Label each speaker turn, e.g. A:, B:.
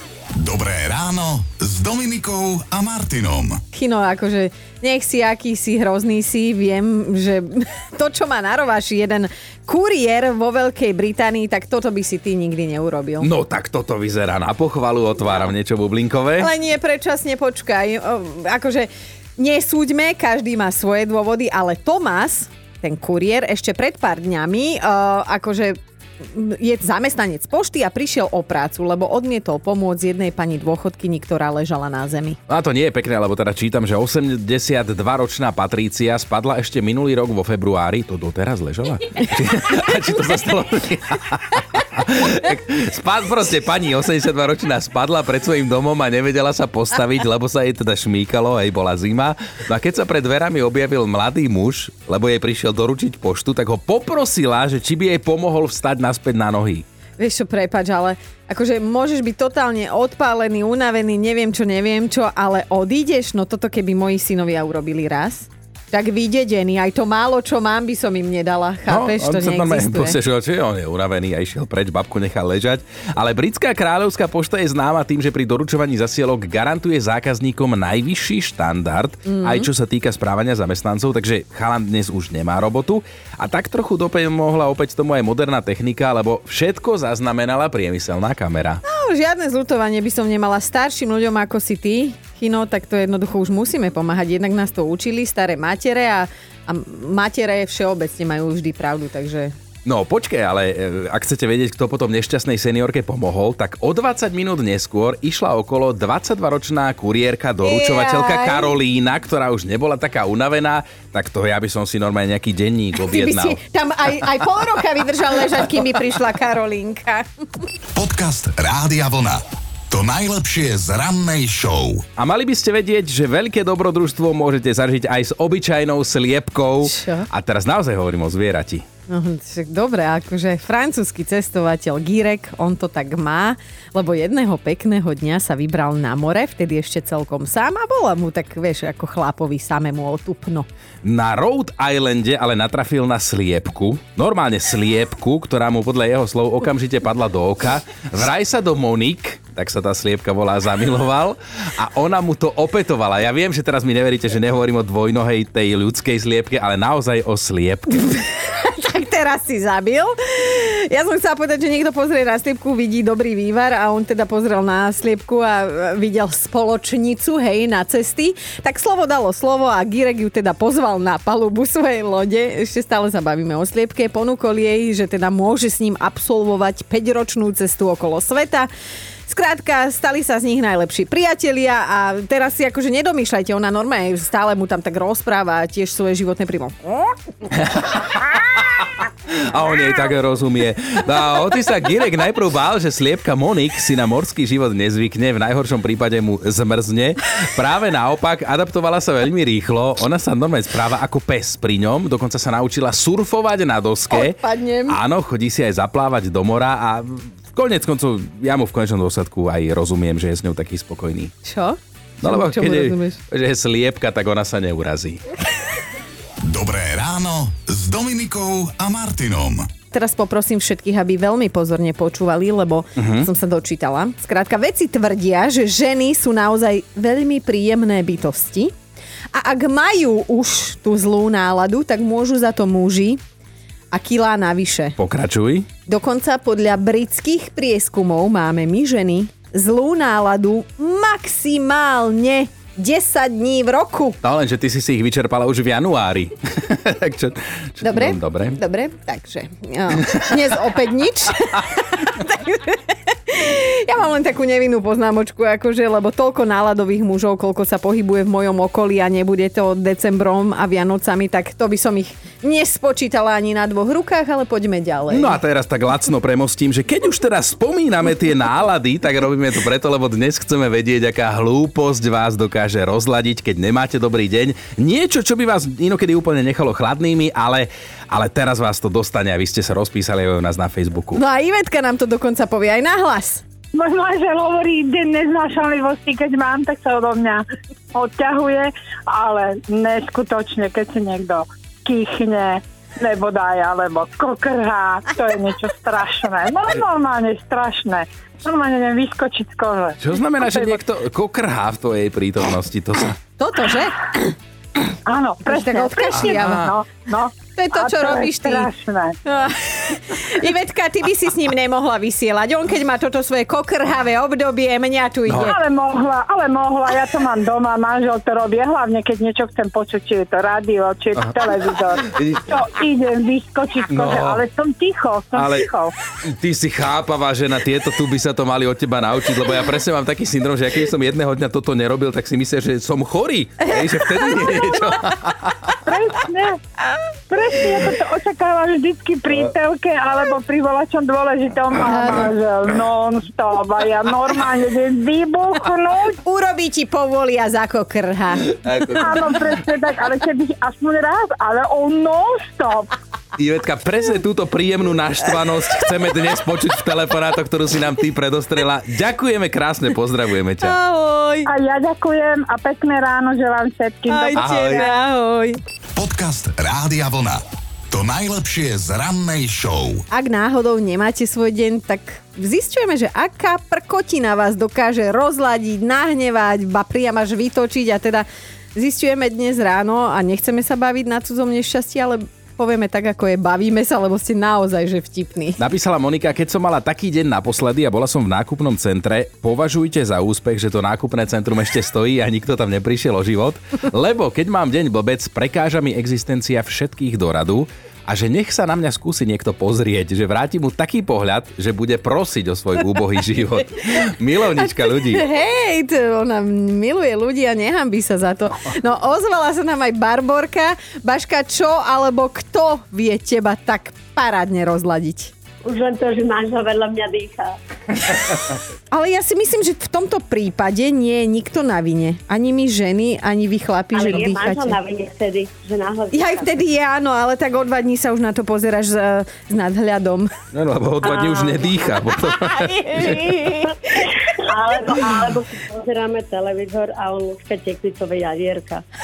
A: Dobré ráno s Dominikou a Martinom.
B: Kino, akože nech si aký si hrozný si, viem, že to, čo má na rováši jeden kuriér vo Veľkej Británii, tak toto by si ty nikdy neurobil.
C: No tak toto vyzerá na pochvalu, otváram no. niečo bublinkové.
B: Ale nie, predčasne počkaj. Akože nesúďme, každý má svoje dôvody, ale Tomás, ten kuriér, ešte pred pár dňami, uh, akože je zamestnanec pošty a prišiel o prácu, lebo odmietol pomôcť jednej pani dôchodkyni, ktorá ležala na zemi.
C: A to nie je pekné, lebo teda čítam, že 82-ročná Patrícia spadla ešte minulý rok vo februári. To doteraz ležala? či, či to sa stalo? Spad, proste pani 82 ročná spadla pred svojim domom a nevedela sa postaviť, lebo sa jej teda šmíkalo, aj bola zima. No a keď sa pred dverami objavil mladý muž, lebo jej prišiel doručiť poštu, tak ho poprosila, že či by jej pomohol vstať naspäť na nohy.
B: Vieš čo, prepač, ale akože môžeš byť totálne odpálený, unavený, neviem čo, neviem čo, ale odídeš, no toto keby moji synovia urobili raz, Tak vydedený, aj to málo, čo mám, by som im nedala. Chápeš,
C: no, on
B: to
C: sa
B: neexistuje.
C: postežoval, že on je unavený a išiel preč, babku nechal ležať. Ale britská kráľovská pošta je známa tým, že pri doručovaní zasielok garantuje zákazníkom najvyšší štandard, mm. aj čo sa týka správania zamestnancov, takže chalan dnes už nemá robotu. A tak trochu mohla opäť tomu aj moderná technika, lebo všetko zaznamenala priemyselná kamera.
B: No, žiadne zlutovanie by som nemala starším ľuďom ako si ty, Chino, tak to jednoducho už musíme pomáhať. Jednak nás to učili, staré matere a, a matere všeobecne majú vždy pravdu, takže
C: No počkej, ale e, ak chcete vedieť, kto potom nešťastnej seniorke pomohol, tak o 20 minút neskôr išla okolo 22-ročná kuriérka, doručovateľka
B: Jaj.
C: Karolína, ktorá už nebola taká unavená, tak to ja by som si normálne nejaký denník
B: ty by
C: objednal.
B: si tam aj, aj pol roka vydržal ležať, kým by prišla Karolínka.
A: Podcast Rádia Vlna. To najlepšie z rannej show.
C: A mali by ste vedieť, že veľké dobrodružstvo môžete zažiť aj s obyčajnou sliepkou.
B: Čo?
C: A teraz naozaj hovorím o zvierati.
B: No, dobre, akože francúzsky cestovateľ Girek, on to tak má, lebo jedného pekného dňa sa vybral na more, vtedy ešte celkom sám a bola mu tak, vieš, ako chlapovi samému otupno.
C: Na Rhode Islande ale natrafil na sliepku, normálne sliepku, ktorá mu podľa jeho slov okamžite padla do oka. Vraj sa do Monik, tak sa tá sliepka volá, zamiloval a ona mu to opetovala. Ja viem, že teraz mi neveríte, že nehovorím o dvojnohej tej ľudskej sliepke, ale naozaj o sliepke.
B: tak teraz si zabil. Ja som chcela povedať, že niekto pozrie na sliepku, vidí dobrý vývar a on teda pozrel na sliepku a videl spoločnicu, hej, na cesty. Tak slovo dalo slovo a Girek ju teda pozval na palubu svojej lode. Ešte stále sa bavíme o sliepke. Ponúkol jej, že teda môže s ním absolvovať 5-ročnú cestu okolo sveta. Skrátka, stali sa z nich najlepší priatelia a teraz si akože nedomýšľajte, ona normálne stále mu tam tak rozpráva tiež svoje životné prímo.
C: A on jej tak rozumie. No a sa Girek najprv bál, že sliepka Monik si na morský život nezvykne, v najhoršom prípade mu zmrzne. Práve naopak, adaptovala sa veľmi rýchlo, ona sa normálne správa ako pes pri ňom, dokonca sa naučila surfovať na doske.
B: Odpadnem.
C: Áno, chodí si aj zaplávať do mora a konec koncov, ja mu v konečnom dôsledku aj rozumiem, že je s ňou taký spokojný.
B: Čo?
C: No lebo keď je, že je sliepka, tak ona sa neurazí.
A: Dobré ráno s Dominikou a Martinom.
B: Teraz poprosím všetkých, aby veľmi pozorne počúvali, lebo uh-huh. som sa dočítala. Skrátka, veci tvrdia, že ženy sú naozaj veľmi príjemné bytosti a ak majú už tú zlú náladu, tak môžu za to muži a kilá navyše.
C: Pokračuj.
B: Dokonca podľa britských prieskumov máme my ženy zlú náladu maximálne 10 dní v roku.
C: No len, že ty si si ich vyčerpala už v januári. čo, čo,
B: Dobre?
C: No, dobre.
B: Dobre, takže no, dnes opäť nič. ja mám len takú nevinnú poznámočku, akože, lebo toľko náladových mužov, koľko sa pohybuje v mojom okolí a nebude to decembrom a Vianocami, tak to by som ich nespočítala ani na dvoch rukách, ale poďme ďalej.
C: No a teraz tak lacno premostím, že keď už teraz spomíname tie nálady, tak robíme to preto, lebo dnes chceme vedieť, aká hlúposť vás dokáže rozladiť, keď nemáte dobrý deň. Niečo, čo by vás inokedy úplne nechalo chladnými, ale, ale teraz vás to dostane a vy ste sa rozpísali aj u nás na Facebooku.
B: No a Ivetka nám to dokonca povie aj nahlas.
D: Môj manžel hovorí, deň neznášanlivosti, keď mám, tak sa odo mňa odťahuje, ale neskutočne, keď si niekto kýchne, nebo daj, alebo kokrhá, to je niečo strašné. No normálne strašné. Normálne neviem vyskočiť z kože.
C: Čo znamená, že niekto kokrhá v tvojej prítomnosti? To sa...
B: Toto, že?
D: Áno, presne,
B: tak odkašliava.
D: No, no.
B: To je to, čo
D: je
B: robíš ty.
D: strašné.
B: Ivetka, ty by si s ním nemohla vysielať. On keď má toto svoje kokrhavé obdobie, mňa tu ide.
D: Ale mohla, ale mohla, ja to mám doma, manžel to robí, hlavne keď niečo chcem počuť, či je to rádio, či je to televízor. To idem vyskočiť kože,
C: No.
D: ale som ticho, som
C: Ale
D: ticho.
C: ty si chápavá žena, tieto tu by sa to mali od teba naučiť, lebo ja presne mám taký syndrom, že ja keď som jedného dňa toto nerobil, tak si myslím, že som chorý. Hej, že vtedy niečo.
D: Presne, presne, ja to očakávam vždycky pri telke alebo pri volačom dôležitom a manžel non-stop a ja normálne idem vybuchnúť.
B: Urobí ti povolia za kokrha.
D: Áno, presne tak, ale keby aspoň raz, ale on non-stop.
C: Ivetka, presne túto príjemnú naštvanosť chceme dnes počuť v telefonátoch, ktorú si nám ty predostrela. Ďakujeme krásne, pozdravujeme ťa.
B: Ahoj.
D: A ja ďakujem a pekné ráno želám všetkým.
B: Aj
D: Do-
B: tebe, ahoj.
A: Podcast Rádia Vlna. To najlepšie z rannej show.
B: Ak náhodou nemáte svoj deň, tak zistujeme, že aká prkotina vás dokáže rozladiť, nahnevať, ba priam až vytočiť a teda zistujeme dnes ráno a nechceme sa baviť na cudzom nešťastí, ale povieme tak, ako je, bavíme sa, lebo ste naozaj že vtipní.
C: Napísala Monika, keď som mala taký deň naposledy a bola som v nákupnom centre, považujte za úspech, že to nákupné centrum ešte stojí a nikto tam neprišiel o život, lebo keď mám deň blbec, prekáža mi existencia všetkých do radu a že nech sa na mňa skúsi niekto pozrieť, že vráti mu taký pohľad, že bude prosiť o svoj úbohý život. Milovnička ľudí.
B: Hej, to ona miluje ľudí a nehambí sa za to. No ozvala sa nám aj Barborka. Baška, čo alebo kto vie teba tak parádne rozladiť?
E: Už len to, že manžel vedľa mňa dýcha.
B: Ale ja si myslím, že v tomto prípade nie je nikto na vine. Ani my ženy, ani vy chlapi, že
E: Ale je manžel
B: dýchate.
E: na vine vtedy, že náhle
B: Ja aj vtedy je áno, ale tak o dva dní sa už na to pozeráš s, s nadhľadom.
C: No, lebo o dva dní už nedýcha. Potom.
E: alebo, alebo si pozeráme televízor a on ľudská tekvicové javierka.